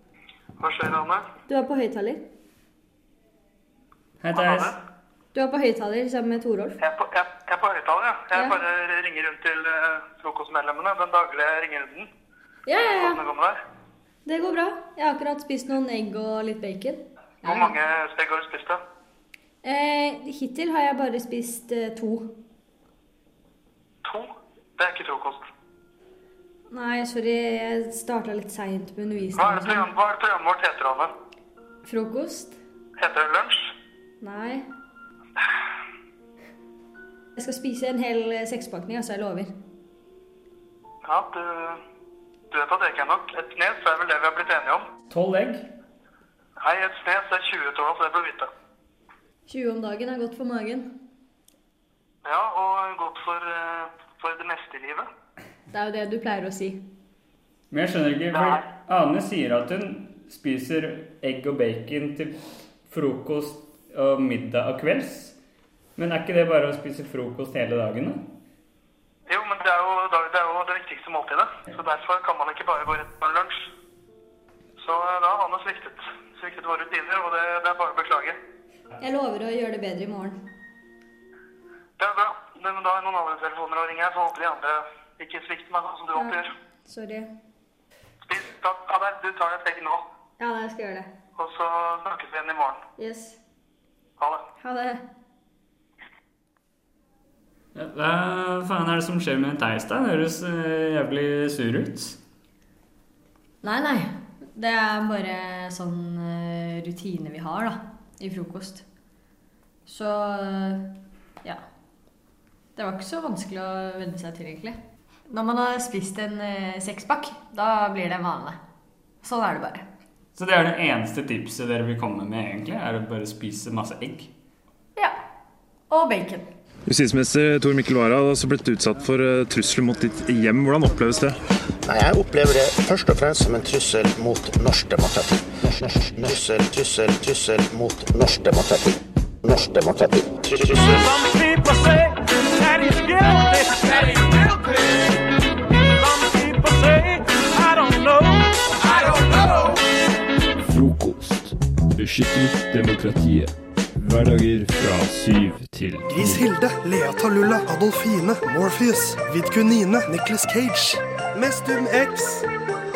Hva skjer, Anne? Du er på høyttaler. Hei, Theis. Du er på høyttaler sammen med Torolf. Jeg er på høyttaler, ja. Jeg Ja. bare ringer rundt til eh, frokostmedlemmene. Den daglige ringerunden. Ja, ja, ja. Hvordan det går med deg? Det går bra. Jeg har akkurat spist noen egg og litt bacon. Hvor mange steg har du spist, da? Eh, hittil har jeg bare spist eh, to. To? Det er ikke frokost. Nei, sorry. Jeg starta litt seint med Hva er, det undervisning. program, hva er det programmet vårt heter, Anne? Frokost? Heter det lunsj? Nei. Jeg skal spise en hel eh, sekspakning, altså. Jeg lover. Ja, du, du vet at det ikke er nok. Et snes er vel det vi har blitt enige om? Tolv egg. Nei, et snes er 20 tolv, så det bør du vite. 20 om dagen er godt for magen. Ja, og godt for, eh, for det meste i livet. Det er jo det du pleier å si. Men jeg skjønner ikke, for Ane sier at hun spiser egg og bacon til frokost og middag og kvelds. Men er ikke det bare å spise frokost hele dagen, da? Jo, men det er jo, da- det er jo det viktigste måltidet. Så derfor kan man ikke bare gå rett på en lunsj. Så eh, da har Anne sviktet. Sviktet våre rutiner, og det, det er bare å beklage. Jeg lover å gjøre det bedre i morgen. Det er bra. Men da har jeg noen andre telefoner å ringe, her, så håper de andre ikke svikter meg, sånn som du Ja. alltid gjør. Sorry. Spis, ta, ta deg, du tar deg et egg nå, Ja, nei, jeg skal gjøre det. og så snakkes vi igjen i morgen. Yes. Ha det. Ha det. Hva faen er det som skjer med Theis, da? Høres eh, jævlig sur ut. Nei, nei. Det er bare sånn eh, rutine vi har, da. I frokost. Så eh, ja. Det var ikke så vanskelig å venne seg til, egentlig. Når man har spist en eh, sekspakk, da blir det en vane. Sånn er det bare. Så det er det eneste tipset dere vil komme med, egentlig? Er å bare spise masse egg? Og bacon. Justisminister Tor Mikkel Wara har også blitt utsatt for eh, trusler mot ditt hjem. Hvordan oppleves det? Nei, Jeg opplever det først og fremst som en trussel mot norsk demokrati. Norsk, norsk, norsk. Trussel, trussel, trussel mot norsk demokrati. Norsk demokrati. Trussel. Frokost. Beskytter demokratiet. Hverdager fra syv til Grishilde, Lea Talulla, Adolfine, Morpheus, Vidkunine, Nicolas Cage. Mestum X.